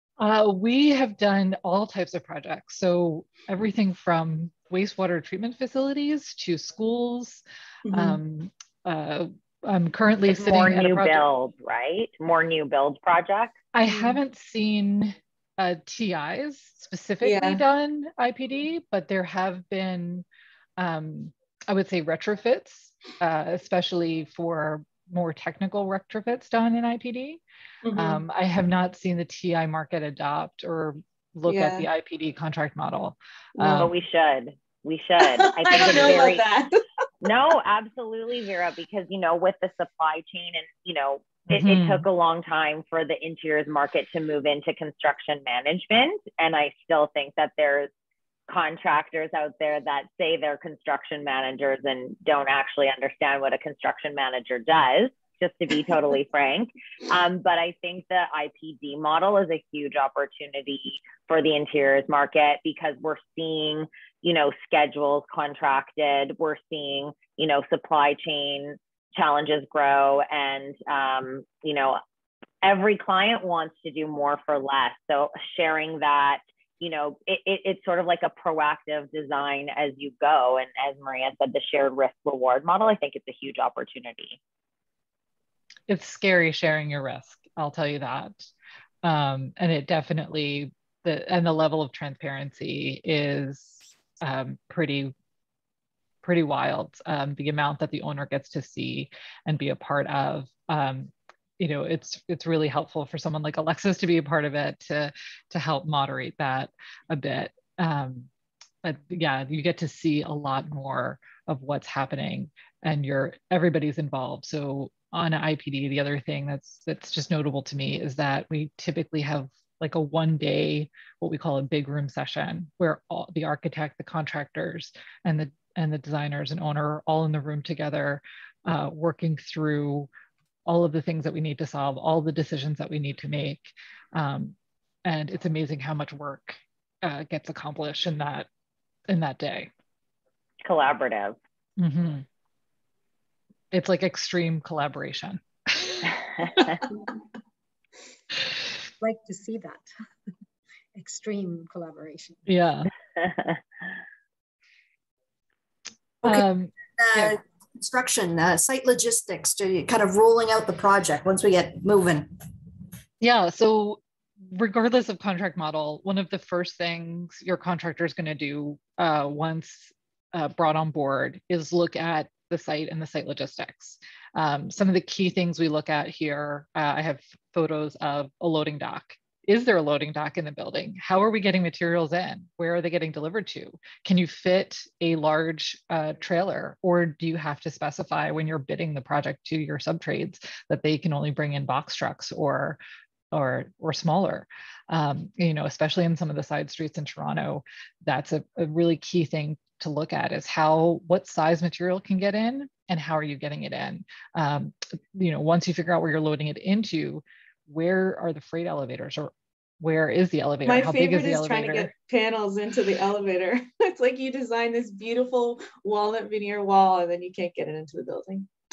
Uh, we have done all types of projects. So everything from wastewater treatment facilities to schools. Mm-hmm. Um, uh, I'm currently sitting more new build, right? More new build projects. I haven't seen uh, TIs specifically Yeah. done IPD, but there have been, um, I would say, retrofits, uh, especially for more technical retrofits done in IPD. Mhm. Um, I have not seen the TI market adopt or look at the IPD contract model. No. Um, but we should. We should. I I, think don't know very about that. no, absolutely, Vera, because you know, with the supply chain and you know, it, Mhm. it took a long time for the interiors market to move into construction management. And I still think that there's contractors out there that say they're construction managers and don't actually understand what a construction manager does, just to be totally frank. Um, but I think the IPD model is a huge opportunity for the interiors market because we're seeing, you know, schedules contracted, we're seeing, you know, supply chain challenges grow and um, you know every client wants to do more for less so sharing that you know it, it, it's sort of like a proactive design as you go. And as maria said the shared risk reward model i think it's a huge opportunity. It's scary sharing your risk i'll tell you that. Um, and it definitely the and the level of transparency is um, pretty pretty wild. Um, the amount that the owner gets to see and be a part of um, you know it's it's really helpful for someone like alexis to be a part of it to to help moderate that a bit. Um, but yeah you get to see a lot more of what's happening and you're everybody's involved. So on IPD, the other thing that's that's just notable to me is that we typically have like a one day, what we call a big room session, where all the architect, the contractors, and the and the designers and owner are all in the room together, uh, working through all of the things that we need to solve, all the decisions that we need to make, um, and it's amazing how much work uh, gets accomplished in that in that day. collaborative Mhm. It's like extreme collaboration. like to see that extreme collaboration. Yeah. Okay. Um, Uh, Yeah. Construction, uh, site logistics, to kind of rolling out the project once we get moving. yeah. So, regardless of contract model, one of the first things your contractor is going to do uh, once uh, brought on board is look at the site and the site logistics. Um, some of the key things we look at here, uh, I have photos of a loading dock. Is there a loading dock in the building? How are we getting materials in? Where are they getting delivered to? Can you fit a large uh, trailer or do you have to specify when you're bidding the project to your subtrades that they can only bring in box trucks or or or smaller um, you know especially in some of the side streets in toronto that's a, a really key thing to look at is how what size material can get in and how are you getting it in um, you know once you figure out where you're loading it into where are the freight elevators or where is the elevator My how big is favorite the is, trying elevator to get panels into the elevator. it's like you design this beautiful walnut veneer wall and then you can't get it into the building.